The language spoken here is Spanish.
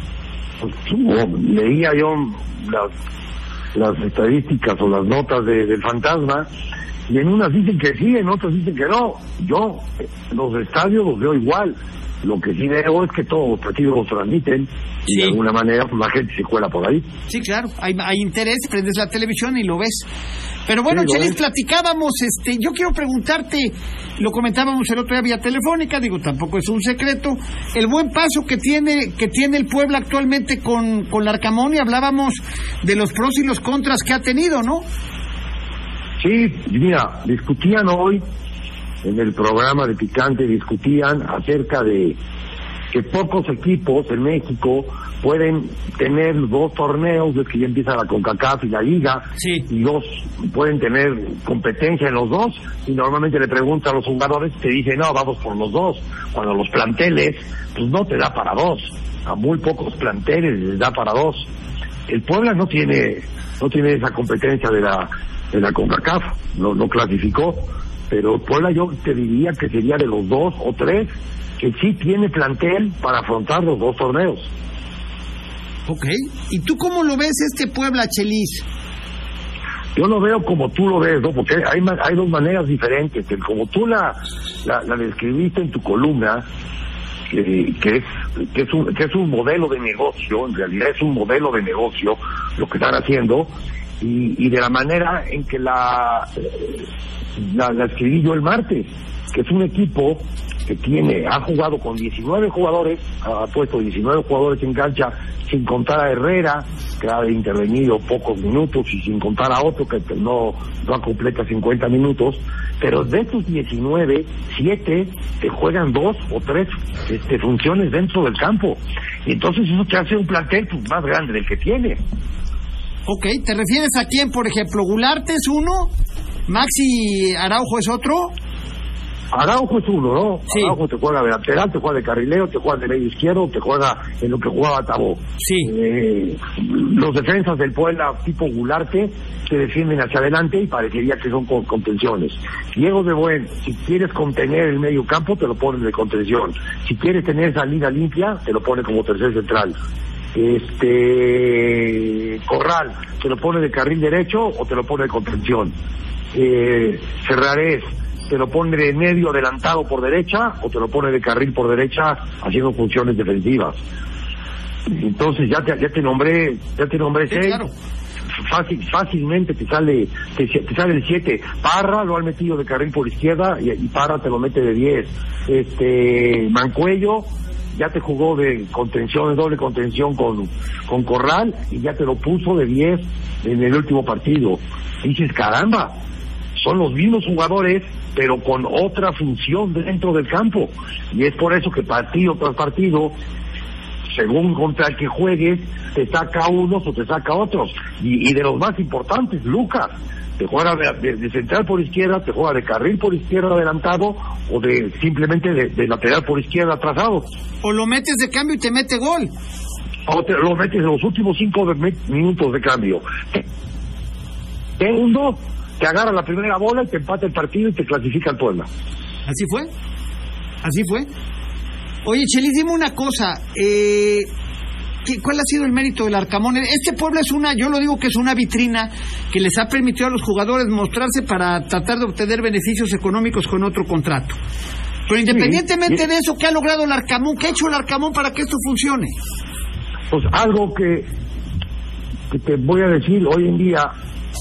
Oh, leía yo las, las estadísticas o las notas de- del fantasma y en unas dicen que sí, en otras dicen que no. Yo eh, los estadios los veo igual. Lo que sí veo es que todos los partidos los transmiten y Sí. de alguna manera pues, la gente se cuela por ahí. Sí, claro, hay, hay interés, prendes la televisión y lo ves. Pero bueno, Sí, lo Chelis, ves. platicábamos, este, yo quiero preguntarte, lo comentábamos el otro día vía telefónica, digo, tampoco es un secreto, el buen paso que tiene, que tiene el Puebla actualmente con, con Larcamón y hablábamos de los pros y los contras que ha tenido, ¿no? Sí, mira, discutían hoy en el programa de Picante, discutían acerca de que pocos equipos en México pueden tener dos torneos, es que ya empieza la CONCACAF y la Liga, Sí. y dos pueden tener competencia en los dos, y normalmente le preguntan a los jugadores, te dicen, no, vamos por los dos, cuando los planteles, pues no te da para dos, a muy pocos planteles les da para dos. El Puebla no tiene, no tiene esa competencia de la, de la CONCACAF, no, no clasificó, pero Puebla yo te diría que sería de los dos o tres que sí tiene plantel para afrontar los dos torneos. Ok. ¿Y tú cómo lo ves este Puebla, Chelis? Yo lo veo como tú lo ves, ¿no? Porque hay, ma- hay dos maneras diferentes. El Como tú la, la, la describiste en tu columna, que, que es, que, es un, que es un modelo de negocio, en realidad es un modelo de negocio lo que están haciendo, y, y de la manera en que la, eh, la, la escribí yo el martes, que es un equipo que tiene, ha jugado con 19 jugadores, ha puesto 19 jugadores en cancha, sin contar a Herrera, que ha intervenido pocos minutos, y sin contar a otro que no, no completa 50 minutos, pero de estos 19, 7 te juegan dos o tres este, funciones dentro del campo. Y entonces eso te hace un plantel pues, más grande del que tiene. Ok, ¿te refieres a quién, por ejemplo? ¿Gularte es uno? ¿Maxi Araujo es otro? Araujo es uno, ¿no? Sí. Araujo te juega de lateral, te juega de carrilero, te juega de medio izquierdo, te juega en lo que jugaba Tabó. Sí. Eh, los defensas del Puebla tipo Gularte se defienden hacia adelante y parecería que son con contenciones. Diego de Buen, si quieres contener el medio campo, te lo ponen de contención. Si quieres tener salida limpia, te lo pone como tercer central. Este Corral, te lo pone de carril derecho o te lo pone de contención. Eh, Ferrarés, te lo pone de medio adelantado por derecha o te lo pone de carril por derecha haciendo funciones defensivas. Entonces ya te, ya te nombré, ya te nombré Sí, seis. claro. Fácil, fácilmente te sale, te, te sale el 7. Parra lo han metido de carril por izquierda y, y Parra te lo mete de 10. Este, Mancuello ya te jugó de contención, de doble contención con, con Corral y ya te lo puso de 10 en el último partido. Dices, caramba, son los mismos jugadores, pero con otra función dentro del campo. Y es por eso que partido tras partido según contra el que juegues, te saca unos o te saca otros. Y, y de los más importantes, Lucas, te juega de, de- de central por izquierda, te juega de carril por izquierda adelantado o de simplemente de, de lateral por izquierda atrasado. ¿O lo metes de cambio y te mete gol? O te lo metes en los últimos cinco de- mi- minutos de cambio. Te- Segundo, te agarra la primera bola y te empata el partido y te clasifica el Puebla. ¿Así fue? ¿Así fue? Oye, Chelis, dime una cosa. eh, ¿qué- ¿Cuál ha sido el mérito del Arcamón? Este pueblo es una, yo lo digo que es una vitrina que les ha permitido a los jugadores mostrarse para tratar de obtener beneficios económicos con otro contrato. Pero independientemente de eso, ¿qué ha logrado el Arcamón? ¿Qué ha hecho el Arcamón para que esto funcione? Pues algo que, que te voy a decir hoy en día,